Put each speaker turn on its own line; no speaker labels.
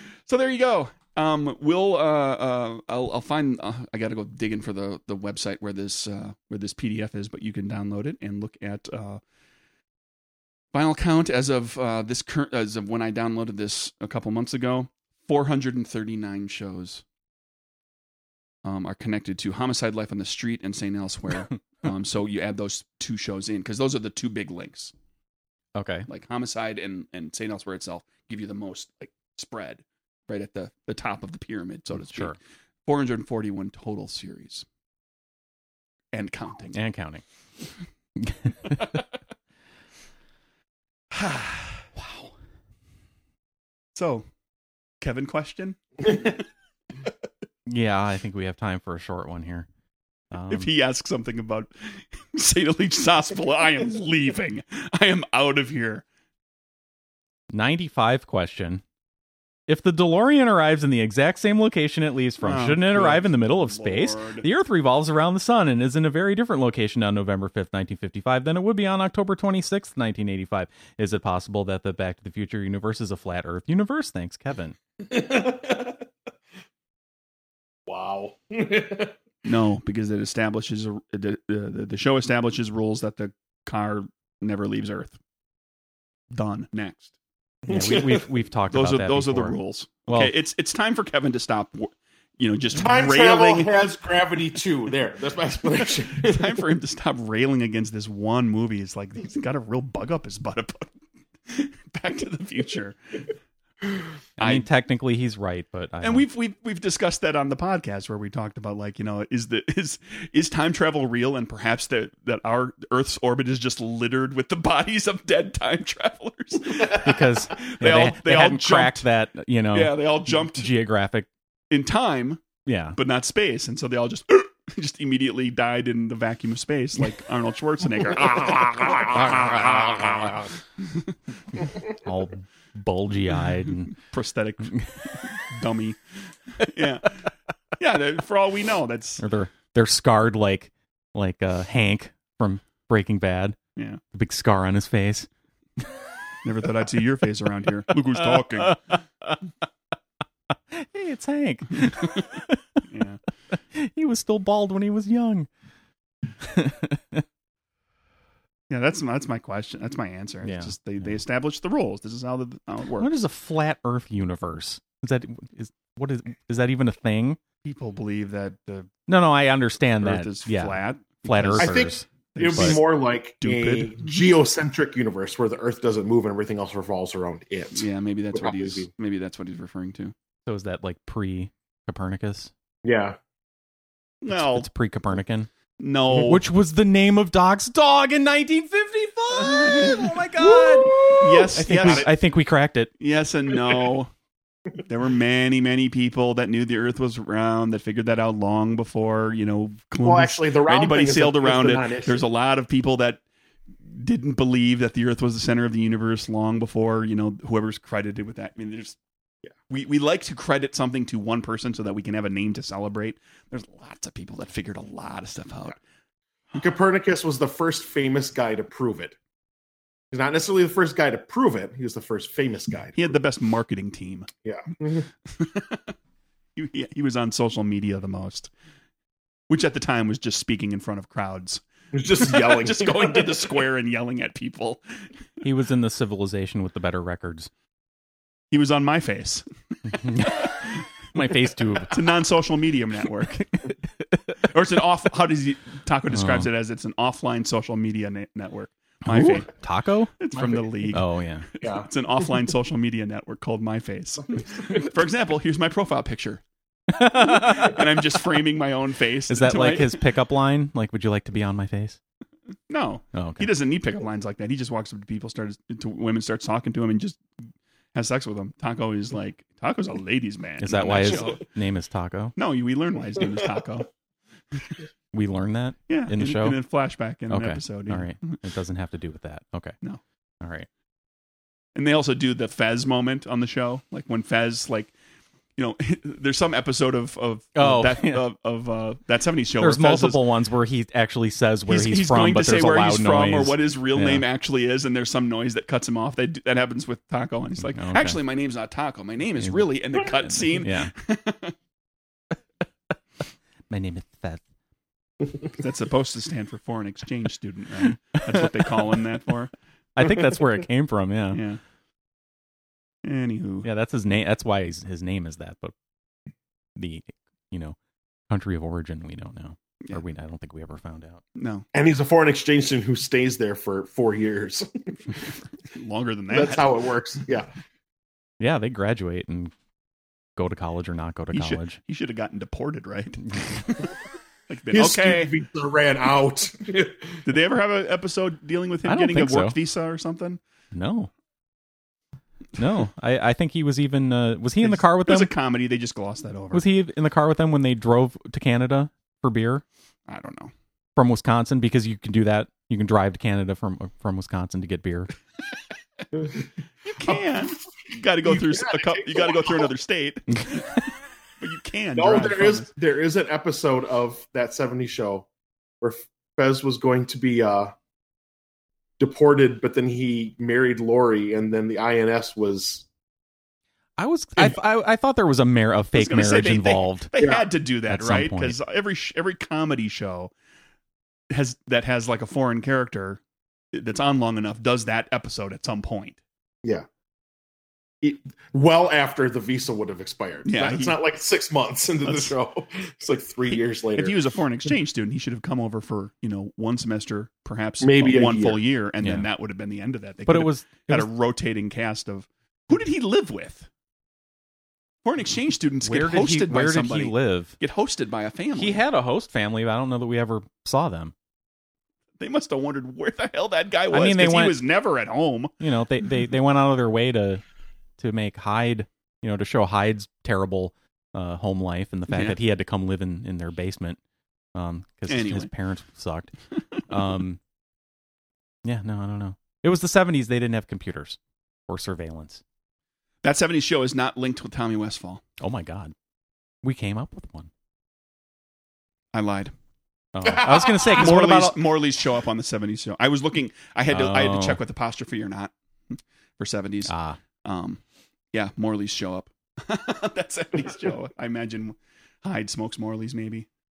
So there you go. Um, we'll uh, uh, I'll, I'll find. Uh, I got to go digging for the the website where this uh, where this PDF is, but you can download it and look at uh, final count as of uh, this current as of when I downloaded this a couple months ago. Four hundred and thirty nine shows um, are connected to Homicide: Life on the Street and Saint Elsewhere. um, so you add those two shows in because those are the two big links
Okay,
like homicide and and St. Elsewhere itself give you the most like spread right at the the top of the pyramid, so to speak.
sure,
441 total series and counting.
and counting.
wow. So, Kevin question
Yeah, I think we have time for a short one here. Um,
if he asks something about St. Elise Hospital, I am leaving. I am out of here.
95 question. If the DeLorean arrives in the exact same location it leaves from,
Oh,
shouldn't it
good
arrive in the middle of space?
Lord.
The Earth revolves around the sun and is in a very different location on November 5th, 1955 than it would be on October 26th, 1985. Is it possible that the Back to the Future universe is a flat Earth universe? Thanks, Kevin.
wow.
No, because it establishes a, the, the the show establishes rules that the car never leaves Earth. Done. Next.
Yeah, we, we've, we've talked
Those
about
are
that
those are
before.
the rules.
Well-
okay, it's it's time for Kevin to stop. You know, just
Time
railing.
travel has gravity too. There, that's my explanation.
time for him to stop railing against this one movie. It's like he's got a real bug up his butt about Back to the Future.
I
I-
mean, technically, he's right, but uh, I
and
don't-
we've we've we've discussed that on the podcast where we talked about like you know is the is is time travel real and perhaps that that our Earth's orbit is just littered with the bodies of dead time travelers.
because yeah, they,
all-
they,
they all
hadn't cracked
jumped.
that, you know,
yeah, they all jumped
geographic.
in time,
Yeah.
but not space, and so they all just just immediately died in the vacuum of space, like Arnold Schwarzenegger.
all bulgy eyed and
prosthetic dummy. Yeah. Yeah, that- for all we know, that's
or they're they're scarred like like uh Hank from Breaking Bad.
Yeah.
The big scar on his face.
never thought I'd see your face around here. Look who's talking.
Hey, it's Hank.
Yeah.
he was still bald when he was young.
Yeah, that's that's my question. That's my answer. It's
Yeah.
just they, they established the rules. This is how the how it works.
What is a flat earth universe? Is that is what is is that even a thing?
People believe that the
No, no, I understand
earth
that.
is
yeah.
flat.
Flat
because
earthers.
I think
they
It would be
just-
more like a
Stupid.
geocentric universe where the Earth doesn't move and everything else revolves around it.
Yeah, maybe that's what
would probably
he's
be-
maybe that's what he's referring to.
so is that like pre Copernicus?
Yeah.
No, Oh.
It's pre Copernican.
no.
Which was the name of Doc's dog in 1955. oh my god.
yes,
I think
yes,
we, I think we cracked it.
Yes and no. there were many, many people that knew the Earth was round that figured that out long before you know Columbus.
Well, actually, the round
anybody
thing is
sailed
the- is
around
the
it.
non-issue.
There's a lot of people that didn't believe that the Earth was the center of the universe long before you know whoever's credited with that. I mean, there's
Yeah.
we we like to credit something to one person so that we can have a name to celebrate. There's lots of people that figured a lot of stuff out.
Copernicus was the first famous guy to prove it. He's not necessarily the first guy to prove it. He was the first famous guy.
He had the best marketing team.
Yeah.
He- He, he was on social media the most, which at the time was just speaking in front of crowds.
He was just yelling.
just going to the square and yelling at people.
He was in the civilization with the better records.
He was on my face.
my face tube.
It's a non-social medium network, or it's an off. How does he,
Oh.
Taco describes it as it's an offline social media na- network. My face.
Taco?
It's from the league.
Oh yeah.
Yeah.
It's an offline social media network called My Face. For example, here's my profile picture, and I'm just framing my own face.
Is that
to
like
my-
his pickup line? Like, would you like to be on my face?
No,
Oh,
he
okay.
doesn't need pickup lines like that. He just walks up to people, starts to women, starts talking to him, and just has sex with them. Taco is like Taco's a ladies' man.
Is that why his
Chill.
name is Taco?
No, we learn why his name is Taco.
We learned that.
Yeah,
In the show?
in a flashback in an
Okay.
episode. yeah. Mm-hmm.
All right. It doesn't have to do with that. Okay.
No.
All right.
And they also do the Fez moment on the show, like when Fez, like, you know, there's some episode of of
Oh,
that,
yeah.
of, of uh, that '70s show.
There's
where Fez is-
multiple ones where he actually says where
he's,
he's,
he's
from,
going
but
to say
there's a
where
loud
he's
noise.
from or what his real
Yeah.
name actually is, and there's some noise that cuts him off. That that happens with Taco, and he's like,
Mm, Okay.
"Actually, my name's not Taco. My name is
Yeah.
really." And the cut scene.
Yeah. My name is Fez.
That's supposed to stand for foreign exchange student, right? That's what they call him that for.
I think that's where it came from. Yeah. Yeah.
Yeah. Anywho,
that's his name. That's why his, his name is that. But the you know country of origin we don't know,
Yeah.
or we I don't think we ever found out.
no,
And he's a foreign exchange student who stays there for four years.
longer than that.
That's how it works. Yeah.
Yeah, they graduate and go to college or not go to
he should,
college.
he should have gotten deported, right? like, been,
His
okay.
student visa ran out.
Did they ever have an episode dealing with
I
him
don't
getting a work
think so.
visa or something?
No. No, I, I think he was even uh, was he in the car with
It was
them?
a comedy. They just glossed that over.
Was he in the car with them when they drove to Canada for beer
I don't know.
from Wisconsin? Because you can do that. You can drive to Canada from uh, from Wisconsin to get beer.
You can. You got to go
You
through
can.
a couple. You got to go through another state. but you can.
no,
drive
there
from
is
it.
there is an episode of that 70s show where Fez was going to be uh deported, but then he married Lori and then the INS was
I was I I, I thought there was a mare a fake
gonna
marriage
say they-
involved.
They
Yeah.
had to do that,
At some
right?
point.
Because every sh- every comedy show has that has like a foreign character that's on long enough does that episode at some point.
well after the visa would have expired.
Yeah,
it's
he-
not like six months into the
That's-
show. It's like three years later.
If he was a foreign exchange student, he should have come over for you know one semester, perhaps
Maybe a
one
year.
full year, and then
Yeah.
that would have been the end of that. They
But
could
it
have
was, it
had
was
a rotating cast of who did he live with? Foreign exchange students
where
get
did
hosted
he
by
where did
somebody.
he live?
Get hosted by a family.
He had a host family, but I don't know that we ever saw them.
they must have wondered where the hell that guy was.
mean, they
'cause
went-
he was never at home.
You know, they they they went out of their way to to make Hyde, you know, to show Hyde's terrible uh, home life and the fact
Yeah.
that he had to come live in in their basement um cuz his
Anyway.
parents sucked. Um Yeah, no, I don't know. It was the 70s, they didn't have computers or surveillance.
That 70s show is not linked with Tommy Westfall.
Oh my god. We came up with one.
I lied.
Oh, I was going to say 'cause what
Morley's,
about
Morley's show up on the 70s show. I was looking. I had to. I had
Oh.
to check with apostrophe or not for 70s.
ah
Um, yeah, Morley's show up. that 70s show. I imagine Hyde smokes Morley's maybe